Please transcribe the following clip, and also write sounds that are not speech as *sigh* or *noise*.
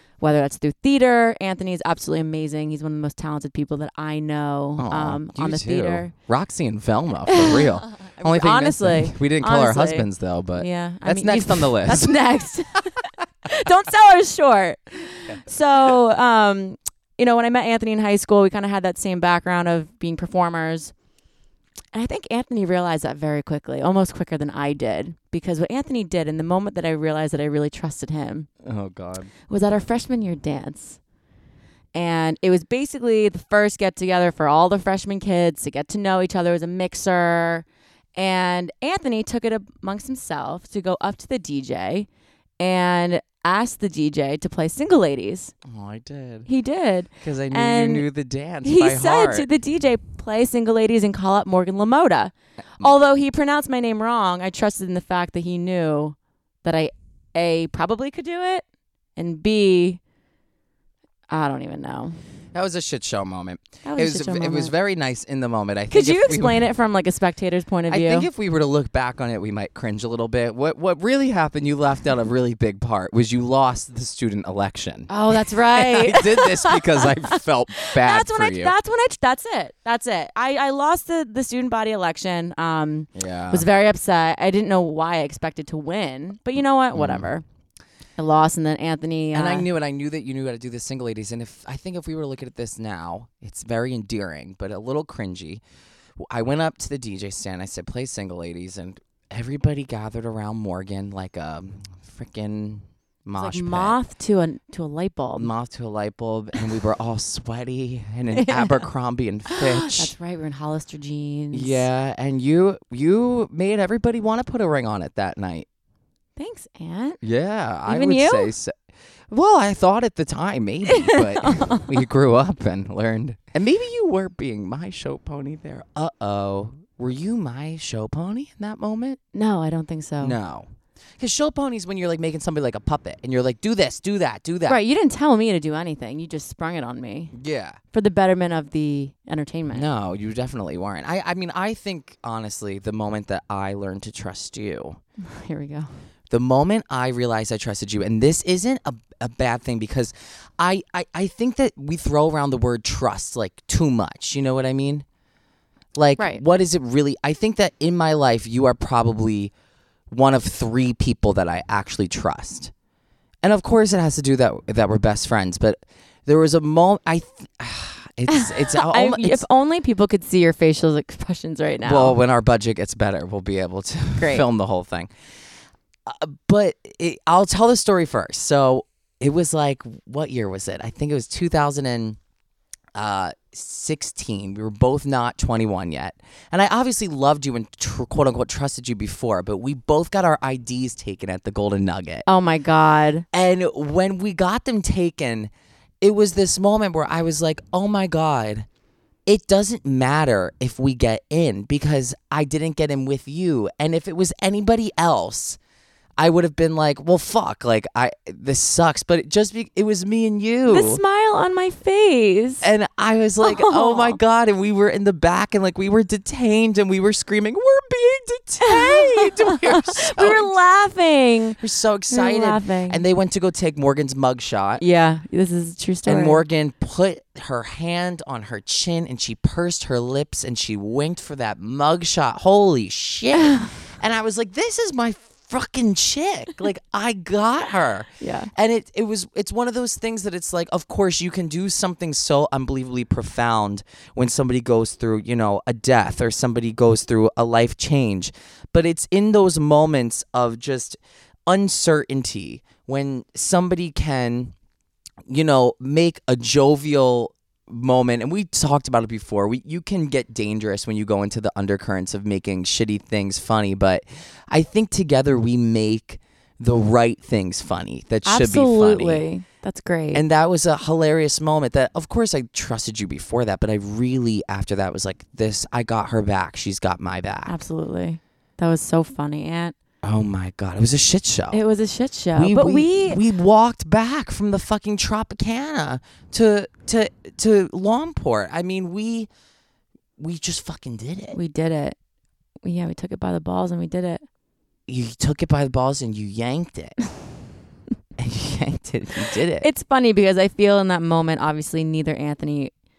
whether that's through theater. Anthony is absolutely amazing. He's one of the most talented people that I know Aw, um, you on the too. theater. Roxy and *laughs* Velma, for real. Only thing Honestly, missing- we didn't call our honestly. husbands though, but yeah, that's next on the *laughs* list. That's next. *laughs* Don't sell us short. So, um, you know, when I met Anthony in high school, we kind of had that same background of being performers. And I think Anthony realized that very quickly, almost quicker than I did, because what Anthony did in the moment that I realized that I really trusted him oh god. was at our freshman year dance. And it was basically the first get together for all the freshman kids to get to know each other. It was a mixer. And Anthony took it amongst himself to go up to the DJ and asked the DJ to play Single Ladies. Oh, I did He did. because I knew And you knew the dance he by said heart. to the DJ, play Single Ladies and call out Morgan Lamoda. Mm. Although he pronounced my name wrong, I trusted in the fact that he knew that I, A, probably could do it, and B, I don't even know. that was a shit show moment. That it was was such a it was moment. very nice in the moment. I Could think you if we were- explain it from like a spectator's point of I view? think *laughs* if we were to look back on it, we might cringe a little bit. What what really happened? You left out a really big part. Was you lost the student election? oh, that's right. I did this *laughs* because I felt bad that's when for I. you. That's when I. That's it. That's it. I, I lost the the student body election. Um, yeah, was very upset. I didn't know why I expected to win, but you know what? Whatever. I lost, and then Anthony. Uh, Mm-hmm. and I knew it. I knew that you knew how to do the single ladies. And if I think if we were to look at this now, it's very endearing, but a little cringy. I went up to the DJ stand. I said, "Play Single Ladies," and everybody gathered around Morgan like a freaking It's mosh like pit. moth to a to a light bulb. moth to a light bulb, and we were *laughs* all sweaty and in Abercrombie *gasps* and Fitch. That's right. We're in Hollister jeans. yeah, and you you made everybody want to put a ring on it that night. Thanks, Aunt. Yeah, I Even would you? say so. Well, I thought at the time maybe, *laughs* but we grew up and learned. And maybe you were being my show pony there. Uh oh, were you my show pony in that moment? No, I don't think so. No, because show ponies when you're like making somebody like a puppet and you're like, do this, do that, do that. Right. You didn't tell me to do anything. You just sprung it on me Yeah. for the betterment of the entertainment. No, you definitely weren't. I, I mean, I think honestly, the moment that I learned to trust you, *laughs* Here we go. the moment I realized I trusted you, and this isn't a, a bad thing because I, I, I think that we throw around the word trust like too much. You know what I mean? Like, Right. what is it really? I think that in my life, you are probably one of three people that I actually trust. And of course, it has to do that that we're best friends. But there was a moment. I, *sighs* th- it's *laughs* it's, I- almo- it's if only people could see your facial expressions right now. Well, when our budget gets better, we'll be able to *laughs* Great. film the whole thing. Uh, but it, I'll tell the story first. So it was like, what year was it? I think it was 2016. We were both not 21 yet. And I obviously loved you and tr- quote unquote trusted you before, but we both got our IDs taken at the Golden Nugget. oh my God. And when we got them taken, it was this moment where I was like, oh my God, it doesn't matter if we get in because I didn't get in with you. And if it was anybody else, I would have been like, well, fuck, like, I, this sucks. But it just, be, it was me and you. The smile on my face. and I was like, oh. Aw. my God. And we were in the back and like we were detained and we were screaming, we're being detained. we were so, *laughs* we were laughing. we're so excited. laughing. And they went to go take Morgan's mugshot. Yeah, this is a true story. And Morgan put her hand on her chin and she pursed her lips and she winked for that mugshot. *sighs* Holy shit. and I was like, this is my fucking chick. Like I got her. *laughs* Yeah. And it it was it's one of those things that it's like, of course you can do something so unbelievably profound when somebody goes through, you know, a death or somebody goes through a life change. But it's in those moments of just uncertainty when somebody can you know, make a jovial moment and we talked about it before we you can get dangerous when you go into the undercurrents of making shitty things funny but i think together we make the right things funny that should be funny Absolutely. That's great. and that was a hilarious moment that of course i trusted you before that but i really after that was like this i got her back she's got my back Absolutely. That was so funny, Aunt. oh my god it was a shit show It was a shit show. but we, we walked back from the fucking Tropicana to to to Longport. I mean, we we just fucking did it. we did it. Yeah, we took it by the balls and we did it. *laughs* You took it by the balls and you yanked it. *laughs* and you yanked it. and You did it. It's funny because I feel in that moment, obviously, neither Anthony